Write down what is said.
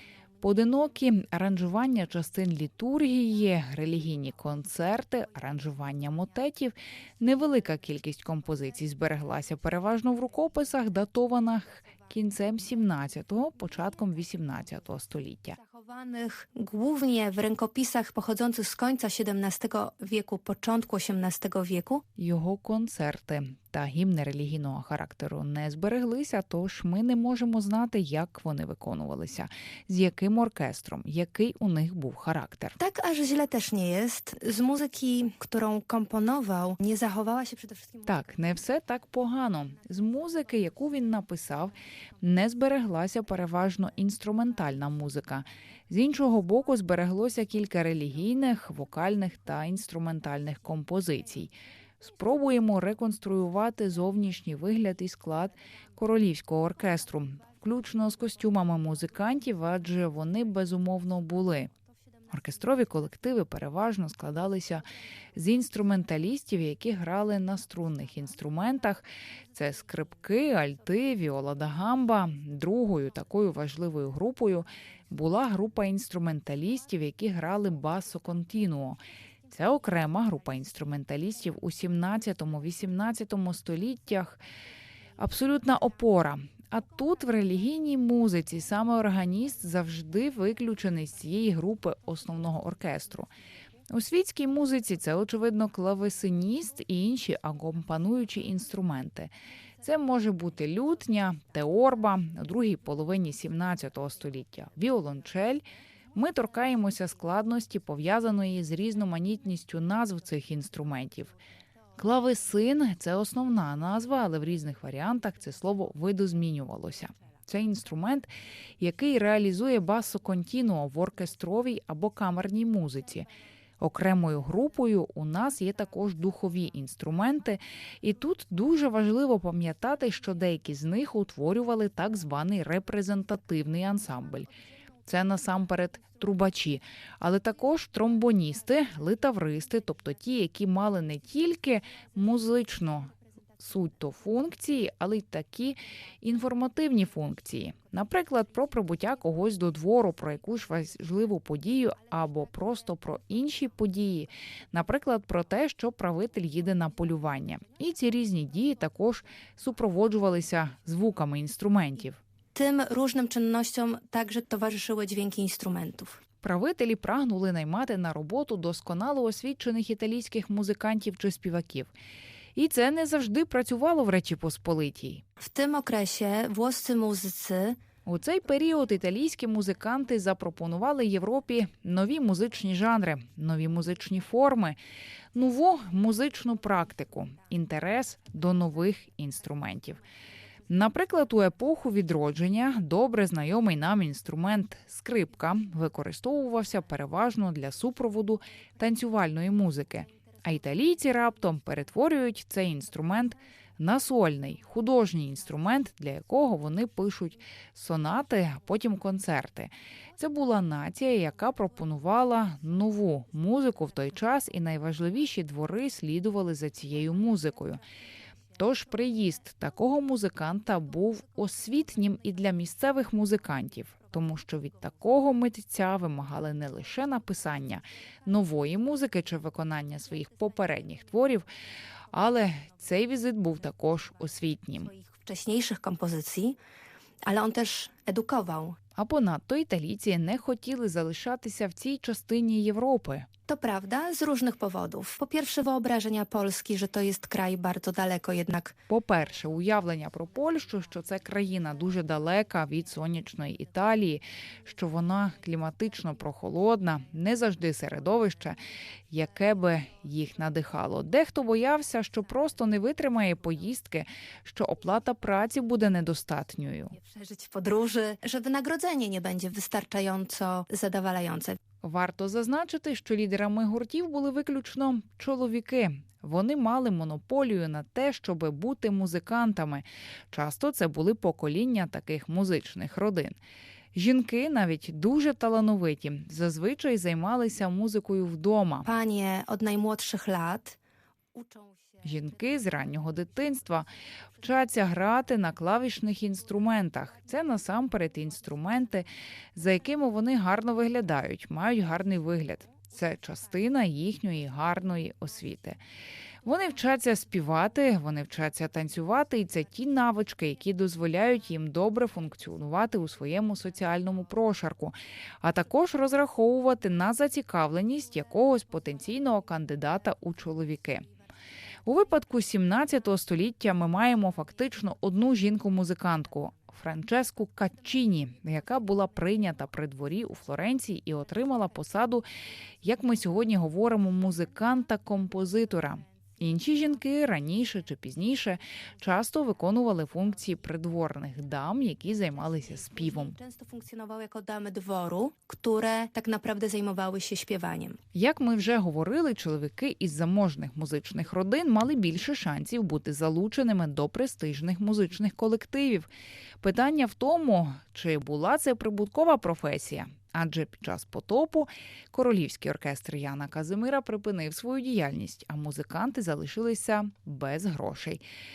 Поодинокі аранжування частин літургії, релігійні концерти, аранжування мотетів, невелика кількість композицій збереглася переважно в рукописах, датованих кінцем 17-го, початком 18-го століття. Zachowanych głównie w rękopisach pochodzących z końca XVII wieku, początku XVIII wieku. Його концерти та гімни релігійного характеру не збереглися, тож ми не можемо знати, як вони виконувалися, з яким оркестром, який у них був характер. Tak aż źle też nie jest. Z muzyki, którą komponował, nie zachowała się przede wszystkim. Так, не все так погано. З музики, яку він написав, не збереглася переважно інструментальна музика. З іншого боку, збереглося кілька релігійних, вокальних та інструментальних композицій. Спробуємо реконструювати зовнішній вигляд і склад королівського оркестру, включно з костюмами музикантів, адже вони безумовно були. Оркестрові колективи переважно складалися з інструменталістів, які грали на струнних інструментах. Це скрипки, альти, віола да гамба. Другою такою важливою групою була група інструменталістів, які грали басо контінуо. Це окрема група інструменталістів у 17-18 століттях. Абсолютна опора. А тут в релігійній музиці саме органіст завжди виключений з цієї групи основного оркестру. У світській музиці це, очевидно, клавесиніст і інші акомпануючі інструменти. Це може бути лютня, теорба у другій половині 17 століття, віолончель. Ми торкаємося складності, пов'язаної з різноманітністю назв цих інструментів. Клавесин це основна назва, але в різних варіантах це слово видозмінювалося. Це інструмент, який реалізує басо контінуо в оркестровій або камерній музиці. Окремою групою у нас є також духові інструменти, і тут дуже важливо пам'ятати, що деякі з них утворювали так званий репрезентативний ансамбль. Це насамперед трубачі, але також тромбоністи, литавристи, тобто ті, які мали не тільки музично суть то функції, але й такі інформативні функції. Наприклад, про прибуття когось до двору, про якусь важливу подію або просто про інші події, наприклад, про те, що правитель їде на полювання. І ці різні дії також супроводжувалися звуками інструментів. Tym różnym czynnościom także towarzyszyły dźwięki instrumentów. Правителі прагнули наймати на роботу досконало освічених італійських музикантів чи співаків. І це не завжди працювало в Речі Посполитій. W tym okresie włoscy muzycy У цей період італійські музиканти запропонували Європі нові музичні жанри, нові музичні форми, нову музичну практику, інтерес до нових інструментів. Наприклад, у епоху відродження добре знайомий нам інструмент скрипка використовувався переважно для супроводу танцювальної музики. А італійці раптом перетворюють цей інструмент на сольний художній інструмент, для якого вони пишуть сонати, а потім концерти. Це була нація, яка пропонувала нову музику в той час, і найважливіші двори слідували за цією музикою. Тож приїзд такого музиканта був освітнім і для місцевих музикантів, тому що від такого митця вимагали не лише написання нової музики чи виконання своїх попередніх творів, але цей візит був також освітнім. swoich wcześniejszych kompozycji, ale on też edukował. А понадто італійці не хотіли залишатися в цій частині Європи. To prawda, z różnych powodów. Po pierwsze, wyobrażenia Polski, że to jest kraj bardzo daleko jednak По-перше, уявлення про Польщу, що це країна дуже далека від сонячної Італії, що вона кліматично прохолодна, не завжди середовище, яке би їх надихало. Дехто боявся, що просто не витримає поїздки, що оплата праці буде недостатньою. przeżyć podróży, że wynagrodzenie nie będzie wystarczająco zadowalające. Варто зазначити, що лідерами гуртів були виключно чоловіки. Вони мали монополію на те, щоб бути музикантами. Часто це були покоління таких музичних родин. Жінки, навіть дуже талановиті, зазвичай займалися музикою вдома. Najmłodszych lat uczą się. Жінки з раннього дитинства вчаться грати на клавішних інструментах. Це насамперед інструменти, за якими вони гарно виглядають, мають гарний вигляд. Це частина їхньої гарної освіти. Вони вчаться співати, вони вчаться танцювати, і це ті навички, які дозволяють їм добре функціонувати у своєму соціальному прошарку, а також розраховувати на зацікавленість якогось потенційного кандидата у чоловіки. У випадку 17 століття ми маємо фактично одну жінку-музикантку Франческу Каччіні, яка була прийнята при дворі у Флоренції і отримала посаду, як ми сьогодні говоримо, музиканта-композитора. Інші жінки раніше чи пізніше часто виконували функції придворних дам, які займалися співом. Funkcjonowały jako damy dworu, które tak naprawdę zajmowały się śpiewaniem. Як ми вже говорили, чоловіки із заможних музичних родин мали більше шансів бути залученими до престижних музичних колективів. Питання в тому, чи була це прибуткова професія. Адже під час потопу королівський оркестр Яна Казимира припинив свою діяльність, а музиканти залишилися без грошей.